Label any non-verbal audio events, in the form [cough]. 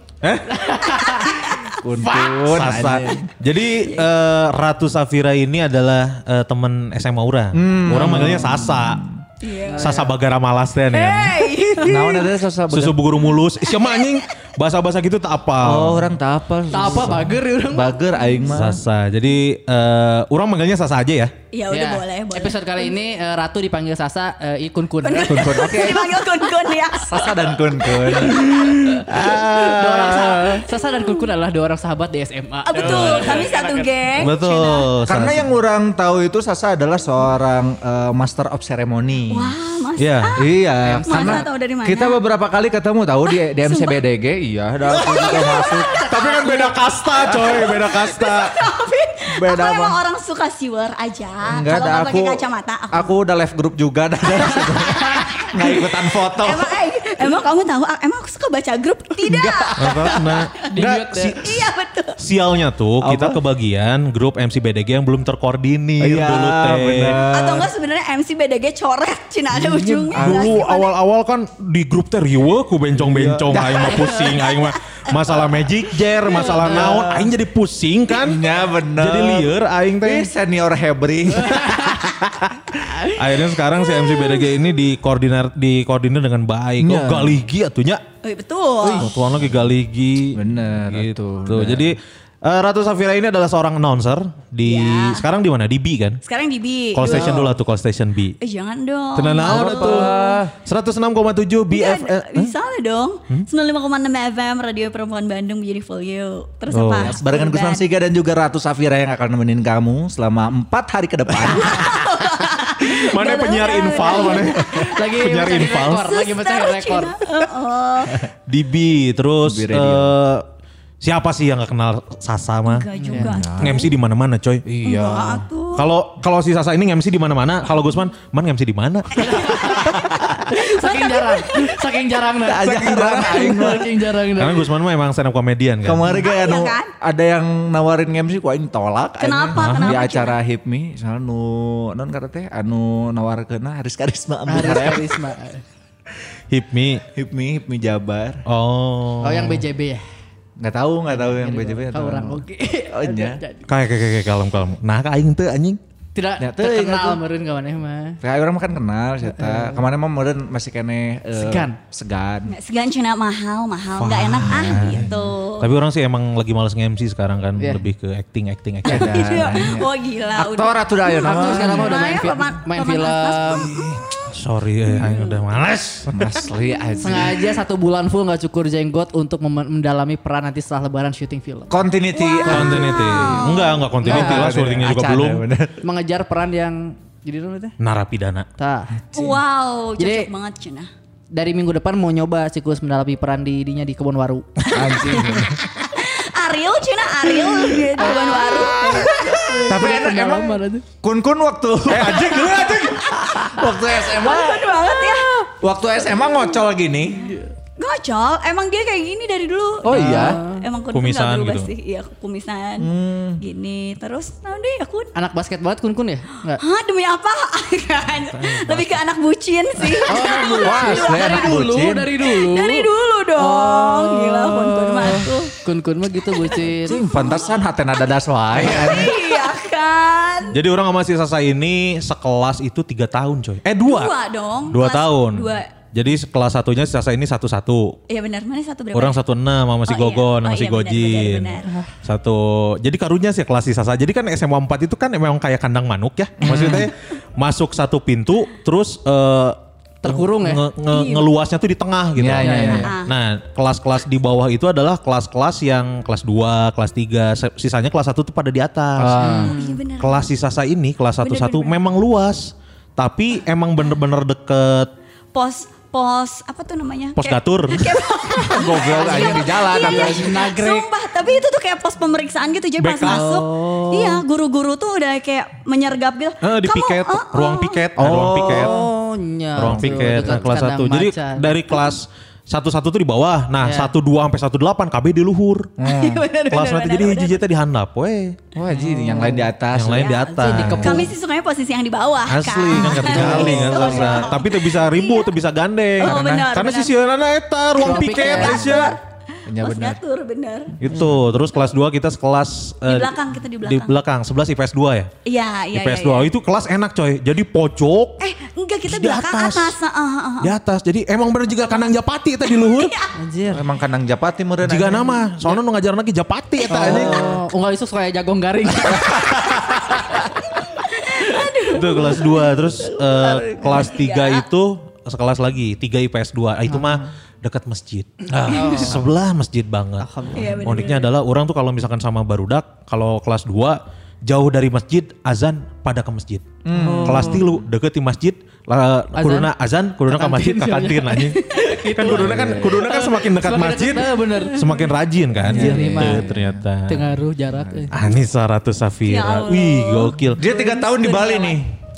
Kun kun. Sasa. anjing. Jadi eh, Ratu Safira ini adalah eh, temen SMA Ura. Hmm. Orang manggilnya Sasa. Sasa Bagara Malas teh nih. Iya. ya. Hey. Naon ada sasa Susu guru mulus. Siapa anjing bahasa-bahasa gitu tak apa. Oh orang tak Nah. apa. Tak apa bager ya orang. Bager aing mah. Sasa. Jadi eh, orang manggilnya Sasa aja ya. Ya udah Ya. boleh, boleh. Episode kali ini eh, Ratu dipanggil Sasa eh, Kun kun. [laughs] Kun kun oke. Dipanggil kun kun ya. Sasa dan kun [laughs] kun. Ah. Dua orang sahabat. Sasa dan kun kun adalah dua orang sahabat di SMA. Ah, betul, iya. kami satu geng. Betul. Karena yang orang tahu itu Sasa adalah seorang eh, master of ceremony. Wah, Mas. [laughs] Iya. Iya, Masa tahu dari mana? kita beberapa kali ketemu tahu di, di MCBDG, iya, ada aku [laughs] juga masuk. Tapi kan beda kasta coy, beda kasta. Maafin, Beda aku emang banget. orang suka siwer aja. Enggak Kalau ada nggak aku. pakai kacamata, aku Aku udah live group juga [laughs] dah. Nggak ikutan foto. Emang, eh, emang kamu tahu? Emang aku suka baca grup? Tidak. Nah, Di enggak, mute si, deh. iya betul. Sialnya ya. tuh Apa? kita kebagian grup MC BDG yang belum terkoordinir Iya, dulu teh. benar. Atau enggak sebenarnya MC BDG coret Cina ada ujungnya. Iya, Dulu Gimana? awal-awal kan di grup teh riwe ku bencong-bencong aing mah pusing aing mah masalah magic jar, masalah naon aing jadi pusing kan. Iya, bener. Jadi liar aing Ih, teh. senior [laughs] hebring. Akhirnya sekarang si MC BDG ini dikoordinir dikoordinir dengan baik. Oh, Iya. galigi atunya. Eh, betul. Oh, Tuhan lagi galigi. Bener, Gitu. tuh, bener. Jadi eh, Ratu Safira ini adalah seorang announcer di Iya. sekarang di mana? Di B kan? Sekarang di B. Call station dulu tuh call station B. Eh jangan dong. Tenan naon tuh. 106,7 Enggak, BFM. Bisa lah dong. 95,6 FM Radio Perempuan Bandung Beautiful You. Terus Oh. apa? Nah, Barengan Gusman Band. Siga dan juga Ratu Safira yang akan nemenin kamu selama empat hari ke depan. [laughs] Mana penyiar infal mana? Lagi penyiar mecahin infal. rekor, Lagi Suster mecahin rekor. Cina. Oh, oh. DB terus DB eh Radio. Siapa sih yang gak kenal Sasa mah? Enggak juga. MC di mana-mana, coy. Enggak tuh. Kalau kalau si Sasa ini MC di mana-mana, kalau Gusman, man MC di mana? saking jarang saking jarang nah saking jarang saking jarang nah Karena Gusman mah emang stand up comedian kan. Kemarin kayak Ah, anu, Iya kan? ada yang nawarin MC kok ini tolak. aja. Kenapa? Kenapa, Di acara Hip Me, soalnya nu non kata teh anu nawarkeunna Haris Karisma ambil Haris karep. Karisma Hip me. Hip Me, Hip Me Jabar. Oh. oh yang BJB ya Nggak tahu, nggak Iya, tahu yang BJB atau. kau Iya, orang oke Oh, iya. Kayak kayak kayak kalem kalem. Nah, ka aing teu anjing. tidak Ya, tuh, ya, tuh. terkenal meureun kawannya mah Kayak orang mah kan kenal, Seta. Kemarin mah meureun masih kene eh, Iya, Segan. Iya, Segan. Nggak segan cina mahal, mahal. Enggak enak ah gitu. Tapi orang sih emang lagi males nge-MC sekarang kan, Iya. lebih ke acting acting acting. Iya. [laughs] Wah gila Aktor atuh ya, da ayeuna. Aku sekarang mah udah main, Makanya film, papan- main papan film. [coughs] Sorry, eh, aing udah males. Asli aja. Sengaja satu bulan full nggak cukur jenggot untuk mem- mendalami peran nanti setelah lebaran syuting film. [laughs] Continuity. Continuity. Enggak, enggak continuity lah, syutingnya juga Acan, belum. bener. Mengejar peran yang jadi dulu teh. Narapidana. Tah. Wow, cocok Jadi- banget cina. Dari minggu depan mau nyoba siklus mendalami peran di dinya di kebun waru. [laughs] Anjing. Ariel cina Ariel gitu ban baru. Tapi enak emang Kun Kun waktu eh anjing dulu anjing. waktu SMA Ban banget ya. waktu SMA ngocol gini. Gocol, emang dia kayak gini dari dulu. Oh iya? Emang kun Kumisan gitu. berubah sih. Iya kumisan. Gini, terus nanti ya kun. Anak basket banget kun kun ya? Enggak. Hah demi apa? [laughs] kan. Lebih ke anak bucin sih. Oh, Wah, asli anak bucin. dari dulu. Dari dulu dong. Gila kun kun mah tuh. Kun kun mah gitu bucin. Anjing pantesan hatena dadas wae. anjing. Iya kan. Jadi orang sama si Sasa ini sekelas itu tiga tahun coy. Eh dua. Dua dong. Dua Kelas tahun. Dua. Jadi kelas satunya si Sasa ini satu-satu. Iya benar, mana satu berapa? Orang satu enam sama si Oh iya. Gogon, sama si Oh iya, benar, Gojin. benar, Satu. Jadi karunya sih kelas si Sasa. Jadi kan SMA 4 itu kan memang kayak kandang manuk ya. Maksudnya masuk satu pintu terus eh, Terkurung ya? nge- nge- Iya. ngeluasnya tuh di tengah gitu. Iya, iya, iya. Ah. Nah, kelas-kelas di bawah itu adalah kelas-kelas yang kelas 2, kelas 3, sisanya kelas 1 tuh pada di atas. Oh iya benar. Kelas si Sasa ini kelas 1 1 memang luas, tapi emang bener-bener deket Pos pos apa tuh namanya? pos Kayak- gatur. Goblok aja di jalan Iya, tapi iya. Sumpah, tapi itu tuh kayak pos pemeriksaan gitu. Jadi pas Backup. masuk, iya guru-guru tuh udah kayak menyergap gitu. Eh, di Kamu, piket, eh, eh. ruang piket, ada ruang piket. Oh nya. ruang Tuh, piket dekat nah, kelas kandang 1. Jadi macan. dari kelas satu-satu tuh di bawah. Nah, Iya. satu dua sampai satu delapan KB di [laughs] luhur. Eh, Iya, Kelas nanti jadi hiji teh dihandap we. Wah, Oh, anjing yang lain di atas. ya. Iya, Yang lain di atas. Kami sih sukanya posisi yang di bawah Asli kan ngerti kali kan Sasa. Tapi tuh bisa ribut, tuh bisa gandeng. Oh, benar, Karena benar. si Sienana eta ruang Ruang piket piket. Aisyah. Ya Pos benar. gatur bener. Itu, Gitu. Hmm. terus kelas 2 kita sekelas Di eh, belakang, kita Di di belakang, belakang. 11 IPS 2 ya? Iya, iya, iya. IPS 2. iya. Itu kelas enak coy. Jadi pojok Eh, enggak kita Terus di belakang atas. atas. ah, ah, ah. di atas. Jadi emang bener juga kandang Japati itu di luhur. Iya. Anjir. Iya, Emang kandang Japati meureun. anjing. Jika nama, soalnya nu ngajaran lagi Japati eta anjing. Oh, enggak isu kayak jagong [laughs] garing. [laughs] Itu kelas 2, terus eh, kelas 3 itu sekelas lagi, 3 IPS 2. Ah, itu mah dekat masjid. Ah, Sebelah masjid banget. Iya, bener-bener. Uniknya adalah orang tuh kalau misalkan sama barudak, kalau kelas 2 jauh dari masjid, azan pada ke masjid. Kelas tilu deket di masjid, la- kuduna azan, kuduna ke masjid, ke kantin anjing. kan kuduna kan kuduna kan semakin dekat Semakin masjid, dekat, bener. semakin rajin kan. Iya, Gitu emang. ternyata. Tengaruh jarak. eh. Anissa Ratu Ya Safira. Allah. Wih, gokil. Dia tiga tahun di Bali nih.